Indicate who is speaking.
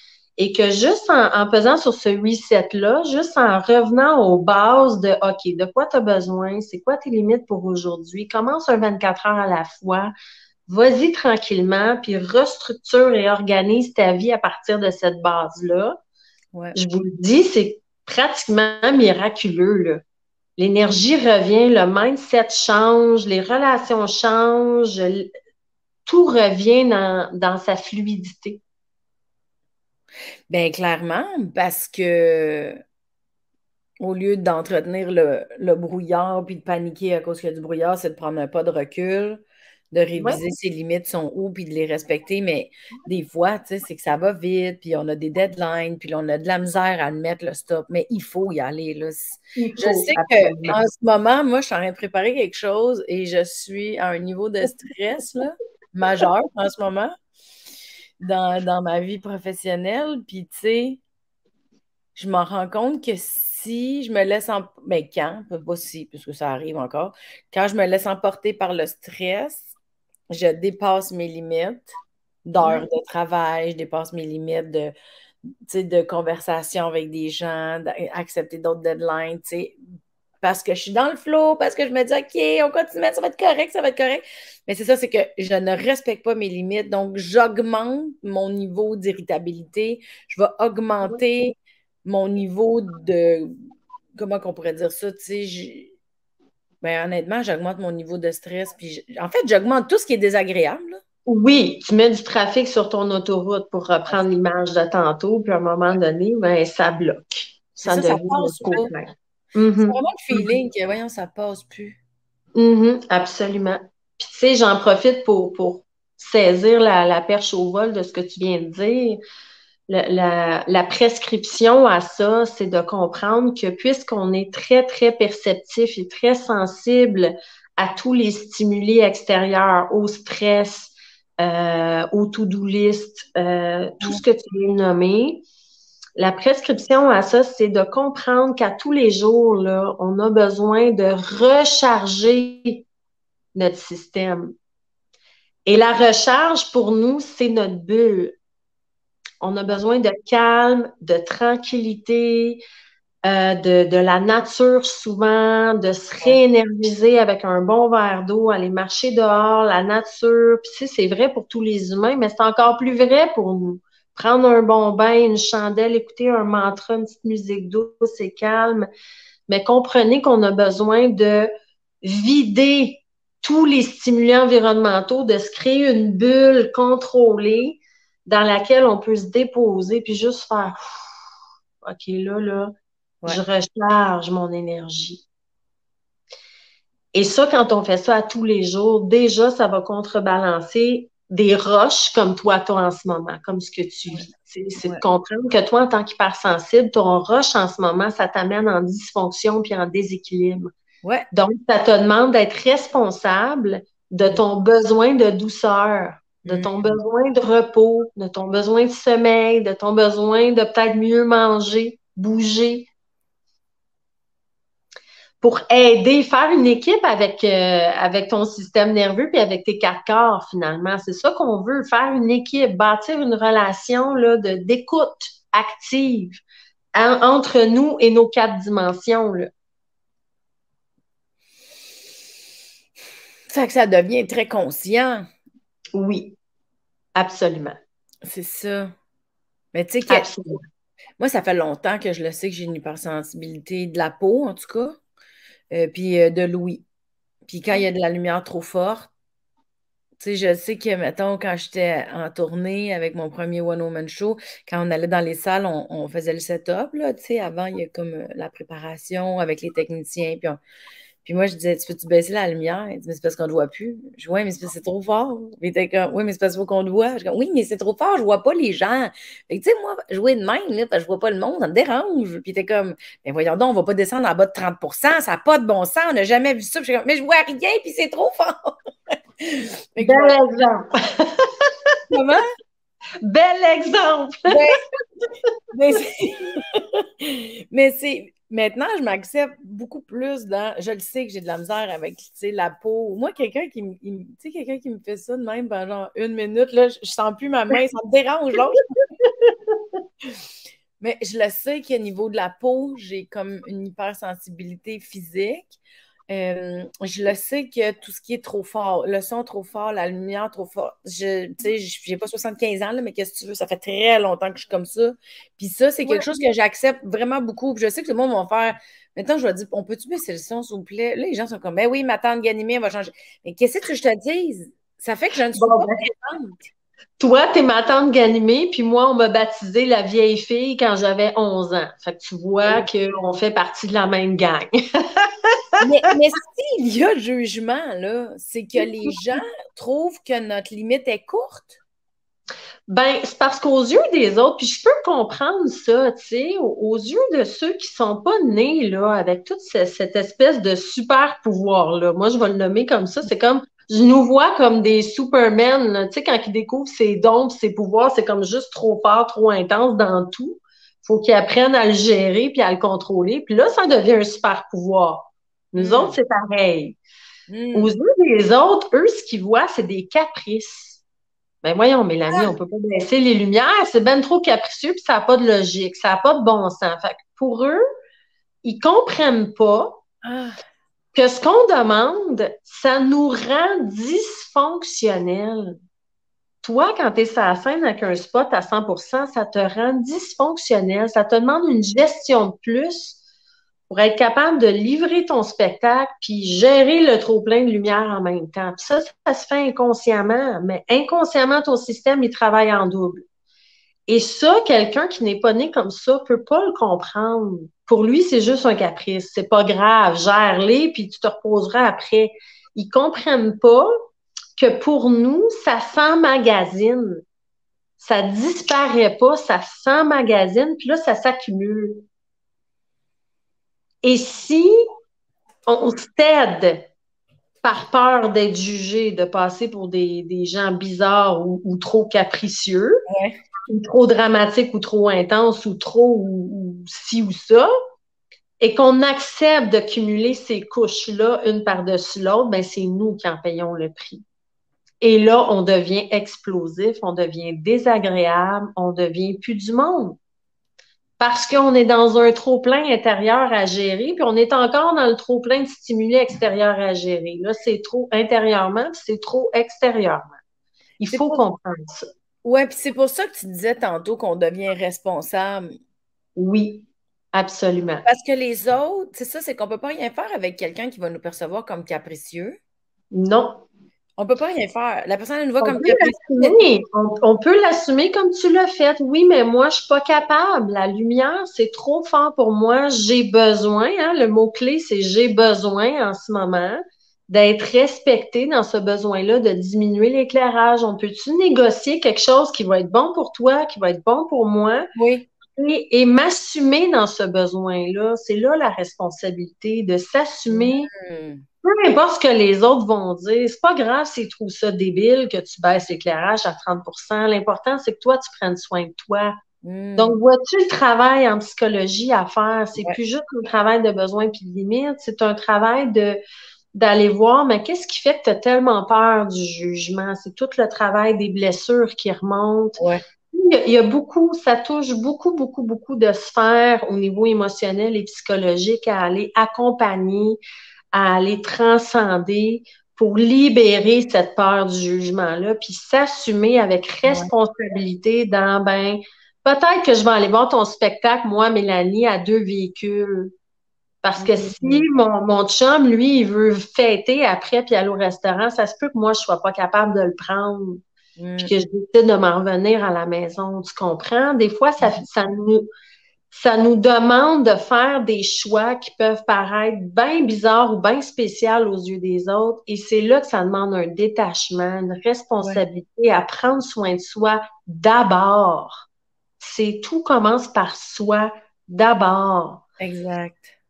Speaker 1: et que juste en, faisant sur ce reset-là, juste en revenant aux bases de OK, de quoi tu as besoin, c'est quoi tes limites pour aujourd'hui, commence un 24 heures à la fois, vas-y tranquillement, puis restructure et organise ta vie à partir de cette base-là. Je vous le dis, c'est pratiquement miraculeux. L'énergie revient, le mindset change, les relations changent, tout revient dans sa fluidité.
Speaker 2: Bien, clairement, parce que au lieu d'entretenir le, brouillard puis de paniquer à cause qu'il y a du brouillard, c'est de prendre un pas de recul, de réviser ses limites sont où, puis de les respecter. Mais des fois, tu sais, c'est que ça va vite, puis on a des deadlines, puis on a de la misère à mettre le stop. Mais il faut y aller. Là. je sais qu'en ce moment, moi, je suis en train de préparer quelque chose et je suis à un niveau de stress là, majeur en ce moment dans, ma vie professionnelle. Puis, tu sais, je m'en rends compte que si je me laisse en... Mais quand, pas si, puisque ça arrive encore, quand je me laisse emporter par le stress, je dépasse mes limites d'heures de travail, je dépasse mes limites de, de conversation avec des gens, d'accepter d'autres deadlines, tu sais, parce que je suis dans le flow, parce que je me dis, OK, on continue, ça va être correct, ça va être correct. Mais c'est ça, c'est que je ne respecte pas mes limites. Donc, j'augmente mon niveau d'irritabilité. Je vais augmenter mon niveau de. Comment qu'on pourrait dire ça? Tu sais, Ben, honnêtement, j'augmente mon niveau de stress. Puis en fait, j'augmente tout ce qui est désagréable.
Speaker 1: Oui, tu mets du trafic sur ton autoroute pour reprendre l'image de tantôt, puis à un moment donné, ben, ça bloque.
Speaker 2: Ça, ça, passe pas. C'est mm-hmm. vraiment le feeling que, voyons, ça passe plus.
Speaker 1: Mm-hmm, absolument. Puis, tu sais, j'en profite pour, pour saisir la, perche au vol de ce que tu viens de dire. La, la, prescription à ça, c'est de comprendre que puisqu'on est très, très perceptif et très sensible à tous les stimuli extérieurs, au stress, euh, au to-do list, euh, tout ce que tu viens de nommer, la prescription à ça, c'est de comprendre qu'à tous les jours, là, on a besoin de recharger notre système. Et la recharge, pour nous, c'est notre bulle. On a besoin de calme, de tranquillité, euh, de, de, la nature souvent, de se réénergiser avec un bon verre d'eau, aller marcher dehors, la nature. Puis c'est vrai pour tous les humains, mais c'est encore plus vrai pour nous. Prendre un bon bain, une chandelle, écouter un mantra, une petite musique douce et calme. Mais comprenez qu'on a besoin de vider tous les stimulants environnementaux, de se créer une bulle contrôlée dans laquelle on peut se déposer puis juste faire OK, là, là, je recharge mon énergie. Et ça, quand on fait ça à tous les jours, déjà, ça va contrebalancer des roches comme toi, toi, en ce moment, comme ce que tu vis. C'est de comprendre que toi, en tant qu'hypersensible, ton roche en ce moment, ça t'amène en dysfonction puis en déséquilibre. Donc, ça te demande d'être responsable de ton besoin de douceur, de ton mm. besoin de repos, de ton besoin de sommeil, de ton besoin de peut-être mieux manger, bouger. Pour aider, faire une équipe avec, euh, avec ton système nerveux puis avec tes quatre corps, finalement. C'est ça qu'on veut, faire une équipe, bâtir une relation là, de, d'écoute active entre nous et nos quatre dimensions. Là.
Speaker 2: Ça que ça devient très conscient.
Speaker 1: Oui, absolument.
Speaker 2: C'est ça. Mais tu sais, moi, ça fait longtemps que je le sais que j'ai une hypersensibilité de la peau, en tout cas, euh, puis euh, de l'ouïe. Puis quand il y a de la lumière trop forte, tu sais, je sais que, mettons, quand j'étais en tournée avec mon premier One Woman Show, quand on allait dans les salles, on, faisait le setup, là, tu sais, avant, il y a comme euh, la préparation avec les techniciens, puis moi, je disais, tu peux-tu baisser la lumière? Il dit, mais c'est parce qu'on ne voit plus. Je dis, oui, mais c'est parce que c'est trop fort. il était comme, oui, mais c'est parce qu'on te voit. Je dis, oui, mais c'est trop fort, je ne vois pas les gens. Fait tu sais, moi, jouer de même, là, parce que je ne vois pas le monde, ça me dérange. Puis était comme, mais voyons donc, on ne va pas descendre en bas de 30% ça n'a pas de bon sens, on n'a jamais vu ça. je comme, mais je vois rien, puis c'est trop fort.
Speaker 1: Bel exemple.
Speaker 2: Comment?
Speaker 1: Bel exemple.
Speaker 2: mais c'est Maintenant, je m'accepte beaucoup plus dans. Je le sais que j'ai de la misère avec la peau. Moi, quelqu'un qui, me, qui me fait ça de même pendant une minute, là, je, ne sens plus ma main, ça me dérange. Mais je le sais qu'au niveau de la peau, j'ai comme une hypersensibilité physique. Euh, je le sais que tout ce qui est trop fort, le son trop fort, la lumière trop fort, je n'ai pas 75 ans, là, mais qu'est-ce que tu veux, ça fait très longtemps que je suis comme ça. Puis ça, c'est quelque chose que j'accepte vraiment beaucoup. je sais que le monde va faire. Maintenant, je vais dire, on peut-tu baisser le son, s'il vous plaît? Là, les gens sont comme, ben oui, ma tante Ganimé va changer. Mais qu'est-ce que je te dis? Ça fait que je ne suis pas.
Speaker 1: Ben, toi, tu es ma tante Ganimé, puis moi, on m'a baptisé la vieille fille quand j'avais 11 ans. Fait que tu vois qu'on fait partie de la même gang.
Speaker 2: mais, mais s'il y a jugement, là, c'est que les gens trouvent que notre limite est courte.
Speaker 1: Ben, c'est parce qu'aux yeux des autres, puis je peux comprendre ça, tu sais, aux, yeux de ceux qui sont pas nés, là, avec toute cette, espèce de super pouvoir-là. Moi, je vais le nommer comme ça. C'est comme, je nous vois comme des Supermen, tu sais, quand ils découvrent ses dons, ses pouvoirs, c'est comme juste trop fort, trop intense dans tout. Faut qu'ils apprennent à le gérer puis à le contrôler. Puis là, ça devient un super pouvoir. Nous hmm. autres, c'est pareil. Hmm. Aux yeux des autres, eux, ce qu'ils voient, c'est des caprices. Ben voyons, Mélanie, ah. on peut pas baisser les lumières, c'est ben trop capricieux, puis ça n'a pas de logique, ça n'a pas de bon sens. Fait pour eux, ils comprennent pas ah. Que ce qu'on demande, ça nous rend dysfonctionnels. Toi, quand tu es sur la scène avec un spot à 100% ça te rend dysfonctionnel. Ça te demande une gestion de plus pour être capable de livrer ton spectacle puis gérer le trop-plein de lumière en même temps. Ça, ça se fait inconsciemment, mais inconsciemment, ton système, il travaille en double. Et ça, quelqu'un qui n'est pas né comme ça peut pas le comprendre. Pour lui, c'est juste un caprice. C'est pas grave. Gère-les, puis tu te reposeras après. Ils comprennent pas que pour nous, ça s'emmagasine. Ça disparaît pas, ça s'emmagasine, puis là, ça s'accumule. Et si on cède par peur d'être jugé, de passer pour des, gens bizarres ou, trop capricieux, ou trop dramatiques ou trop intenses ou trop ou, ci ou ça, et qu'on accepte de cumuler ces couches-là une par-dessus l'autre, ben c'est nous qui en payons le prix. Et là, on devient explosif, on devient désagréable, on devient plus du monde parce qu'on est dans un trop-plein intérieur à gérer, puis on est encore dans le trop-plein de stimuli extérieurs à gérer. Là, c'est trop intérieurement, puis c'est trop extérieurement. Il faut comprendre ça.
Speaker 2: Oui, puis c'est pour ça que tu disais tantôt qu'on devient responsable.
Speaker 1: Oui, absolument.
Speaker 2: Parce que les autres, c'est ça, c'est qu'on ne peut pas rien faire avec quelqu'un qui va nous percevoir comme capricieux.
Speaker 1: Non,
Speaker 2: on ne peut pas rien faire. La personne, elle nous voit
Speaker 1: comme on, on, peut l'assumer comme tu l'as fait. Oui, mais moi, je ne suis pas capable. La lumière, c'est trop fort pour moi. J'ai besoin. Hein, le mot-clé, c'est j'ai besoin en ce moment d'être respecté dans ce besoin-là, de diminuer l'éclairage. On peut-tu négocier quelque chose qui va être bon pour toi, qui va être bon pour moi?
Speaker 2: Oui.
Speaker 1: Et, m'assumer dans ce besoin-là, c'est là la responsabilité de s'assumer. Hmm peu importe ce que les autres vont dire, c'est pas grave s'ils trouvent ça débile que tu baisses l'éclairage à 30% L'important, c'est que toi, tu prennes soin de toi. Hmm. Donc, vois-tu le travail en psychologie à faire? C'est plus juste un travail de besoin puis de limite, c'est un travail de d'aller voir, mais qu'est-ce qui fait que tu as tellement peur du jugement? C'est tout le travail des blessures qui remontent. Il y, a, beaucoup, ça touche beaucoup, beaucoup, beaucoup de sphères au niveau émotionnel et psychologique à aller accompagner à aller transcender pour libérer cette peur du jugement-là, puis s'assumer avec responsabilité dans, ben, peut-être que je vais aller voir ton spectacle, moi, Mélanie, à deux véhicules. Parce que si mon, mon chum, lui, il veut fêter après puis aller au restaurant, ça se peut que moi, je sois pas capable de le prendre. Puis que je décide de m'en revenir à la maison. Tu comprends? Des fois, ça, ça nous ça nous demande de faire des choix qui peuvent paraître bien bizarres ou bien spéciaux aux yeux des autres. Et c'est là que ça demande un détachement, une responsabilité à prendre soin de soi d'abord. C'est tout commence par soi d'abord.
Speaker 2: Exact.